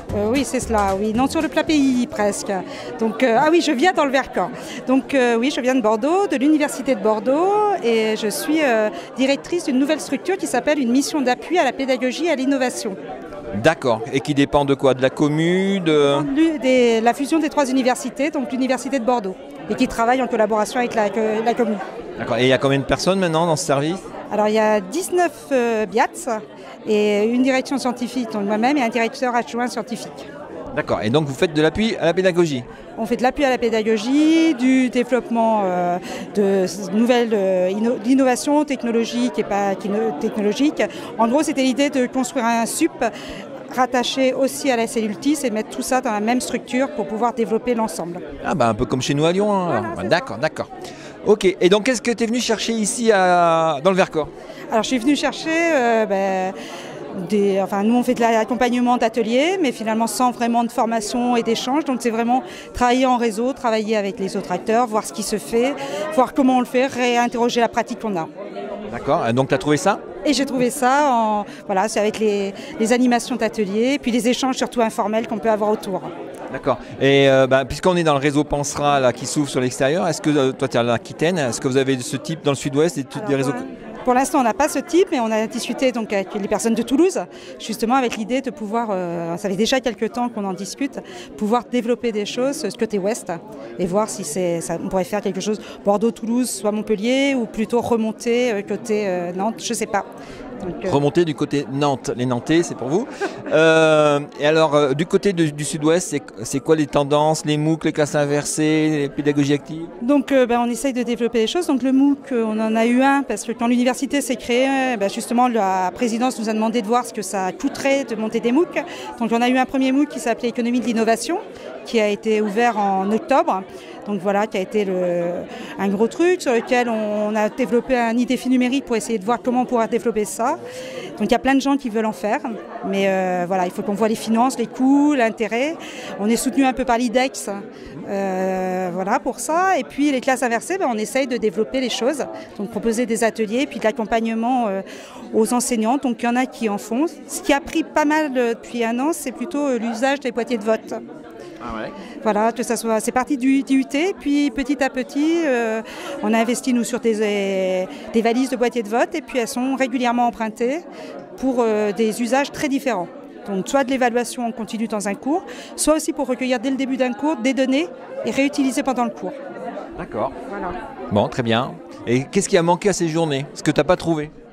Euh, oui, c'est cela, oui. Non, sur le plat pays presque. Donc, euh, ah oui, je viens dans le Vercors. Donc, euh, oui, je viens de Bordeaux, de l'Université de Bordeaux, et je suis directrice d'une nouvelle structure qui s'appelle une mission d'appui à la pédagogie et à l'innovation. D'accord. Et qui dépend de quoi? De la commune de... Des- La fusion des trois universités, donc l'Université de Bordeaux, et qui travaille en collaboration avec la, que- la commune. D'accord. Et il y a combien de personnes maintenant dans ce service? Alors, il y a 19 euh, BIATS et une direction scientifique, donc moi-même, et un directeur adjoint scientifique. D'accord. Et donc vous faites de l'appui à la pédagogie On fait de l'appui à la pédagogie, du développement euh, de nouvelles euh, inno- d'innovations technologiques et pas technologiques. En gros, c'était l'idée de construire un SUP rattaché aussi à la cellule TIS et mettre tout ça dans la même structure pour pouvoir développer l'ensemble. Ah bah un peu comme chez nous à Lyon. hein, d'accord, d'accord. Ok. Et donc qu'est-ce que tu es venu chercher ici à... dans le Vercors? Alors, je suis venue chercher euh, ben, des. Enfin, nous, on fait de l'accompagnement d'ateliers, mais finalement sans vraiment de formation et d'échange. Donc, c'est vraiment travailler en réseau, travailler avec les autres acteurs, voir ce qui se fait, voir comment on le fait, réinterroger la pratique qu'on a. D'accord. Et donc tu as trouvé ça? Et j'ai trouvé ça en, voilà, c'est avec les, les animations d'ateliers, puis les échanges surtout informels qu'on peut avoir autour. D'accord. Et euh, bah, puisqu'on est dans le réseau Pensera là, qui s'ouvre sur l'extérieur, est-ce que euh, toi tu es à l'Aquitaine Est-ce que vous avez ce type dans le sud-ouest et des réseaux Pour, pour l'instant, on n'a pas ce type, mais on a discuté donc avec les personnes de Toulouse, justement avec l'idée de pouvoir, euh, ça fait déjà quelques temps qu'on en discute, pouvoir développer des choses ce côté ouest et voir si ça, on pourrait faire quelque chose Bordeaux, Toulouse, soit Montpellier, ou plutôt remonter euh, côté euh, Nantes, je sais pas. Donc, euh, Remonter du côté Nantes, les Nantais, c'est pour vous. Et alors, du côté de- du sud-ouest, c'est- quoi les tendances, les MOOC, les classes inversées, les pédagogies actives? Donc ben, on essaye de développer les choses. Donc le MOOC, on en a eu un parce que quand l'université s'est créée, euh, ben, justement la présidence nous a demandé de voir ce que ça coûterait de monter des MOOC. Donc on a eu un premier MOOC qui s'appelait Économie de l'innovation, qui a été ouvert en octobre. Donc voilà, qui a été un gros truc sur lequel on a développé un IDFI numérique pour essayer de voir comment on pourra développer ça. Donc il y a plein de gens qui veulent en faire, mais euh, voilà, il faut qu'on voit les finances, les coûts, l'intérêt. On est soutenu un peu par l'IDEX, euh, voilà pour ça. Et puis les classes inversées, ben, on essaye de développer les choses, donc proposer des ateliers, puis de l'accompagnement euh, aux enseignants. Donc il y en a qui en font. Ce qui a pris pas mal depuis un an, c'est plutôt l'usage des boîtiers de vote. Voilà, que ça soit, c'est parti du du UT, puis petit à petit, euh, on a investi nous sur des, des valises de boîtiers de vote, et puis elles sont régulièrement empruntées pour euh, des usages très différents. Donc soit de l'évaluation en continu dans un cours, soit aussi pour recueillir dès le début d'un cours des données et réutiliser pendant le cours. D'accord. Voilà. Bon, très bien. Et qu'est-ce qui a manqué à ces journées? Ce que tu n'as pas trouvé?